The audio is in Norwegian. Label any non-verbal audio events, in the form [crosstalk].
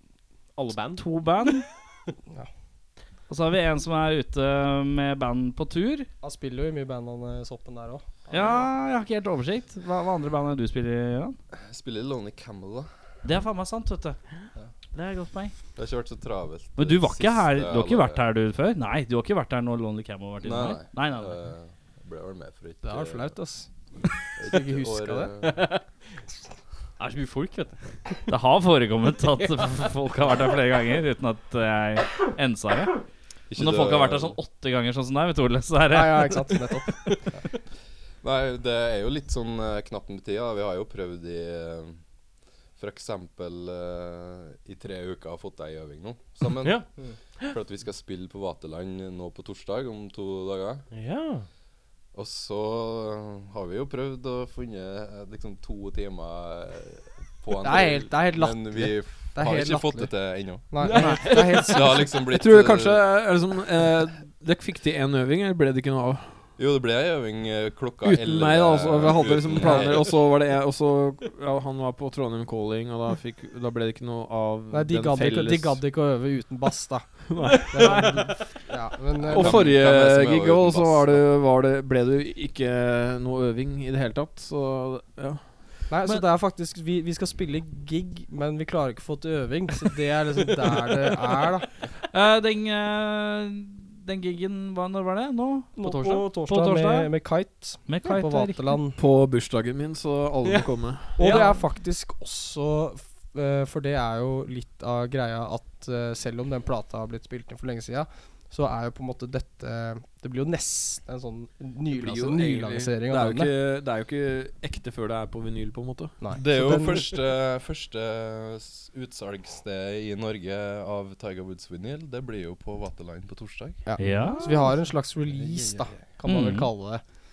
Alle band? to [laughs] band. Ja. Og så har vi en som er ute med band på tur. Han spiller jo i mye band han eh, Soppen der òg. Ja, jeg har ikke helt oversikt. Hva, hva andre band er det du spiller i? Jørgen? Jeg spiller Lonely Camel, da. Det er faen meg sant, vet du. Det er godt meg. Det har ikke vært så travelt. Men du det var ikke her Du siste har ikke vært halvåret. her du før? Nei, du har ikke vært her når Lonely Cam har vært inne? her? Nei, nei, nei. Eh, Jeg ble vel med for ikke Det er flaut, ass. et jeg ikke husker år, eh, Det er så mye folk, vet du. Det har forekommet at folk har vært her flere ganger uten at jeg ensa det. eh, Ikke Men når det- folk har vært der sånn åtte ganger, sånn som deg, vet du, Ole, så er det Ja, ja, ikke sant. Nettopp. Nei, det er jo litt sånn eh, knapt med tida. Vi har jo prøvd i eh, for eksempel eh, i tre uker har fått ei øving nå sammen. [laughs] Mm. Ja. For at vi skal spille på Vaterland nå på torsdag om to dager. Ja. Og så eh, har vi jo prøvd å finne eh, liksom to timer eh, på en Det er helt, det er helt Men vi latterlig. f- Det er har helt ikke fått latterlig. det til ennå. Nei, nei, [laughs] det er helt Det sykt. har liksom [laughs] blitt Jeg tror eh, kanskje er det sånn, eh, Dere fikk til én øving, eller ble det ikke noe av? Jo, det ble ei øving eh, klokka Uten meg, da. Altså, vi hadde liksom uten planer, meg. og så var det jeg, og så ja, Han var på Trondheim Calling, og da, fikk, da ble det ikke noe av Nei, de den gadd ikke, felles de gadd ikke å øve uten bass, [laughs] da. Nei. Det var- Ja, men eh, Og Hvem- forrige hvem er det som er gig uten òg, så bass, var da? det, var det, ble det jo ikke noe øving i det hele tatt, så ja. Nei, så Men- det er faktisk vi, vi skal spille gig, men vi klarer ikke å få til øving. Så det er liksom der det er, da. Eh, Den, eh, den gigen var, Når var det? Nå? På torsdag? På torsdag, På torsdag? Med, med Kite, Med Kite, på det er riktig. Vaterland. På bursdagen min, så alle Ja. må komme. Og det Ja. er faktisk også f- eh, For det er jo litt av greia at eh, selv om den plata har blitt spilt inn for lenge sida, så er jo på en måte dette Det blir jo nesten en sånn blir nylanse- jo nylansering Det er, av jo bandet. ikke, det er jo ikke ekte før det er på vinyl, på en måte. Nei, Det er så jo den- første, første s- utsalgssted i Norge av Tiger Woods vinyl. Det blir jo på Vaterland på torsdag. Ja. Ja. Så vi har en slags release, da, kan man Mm. vel kalle det.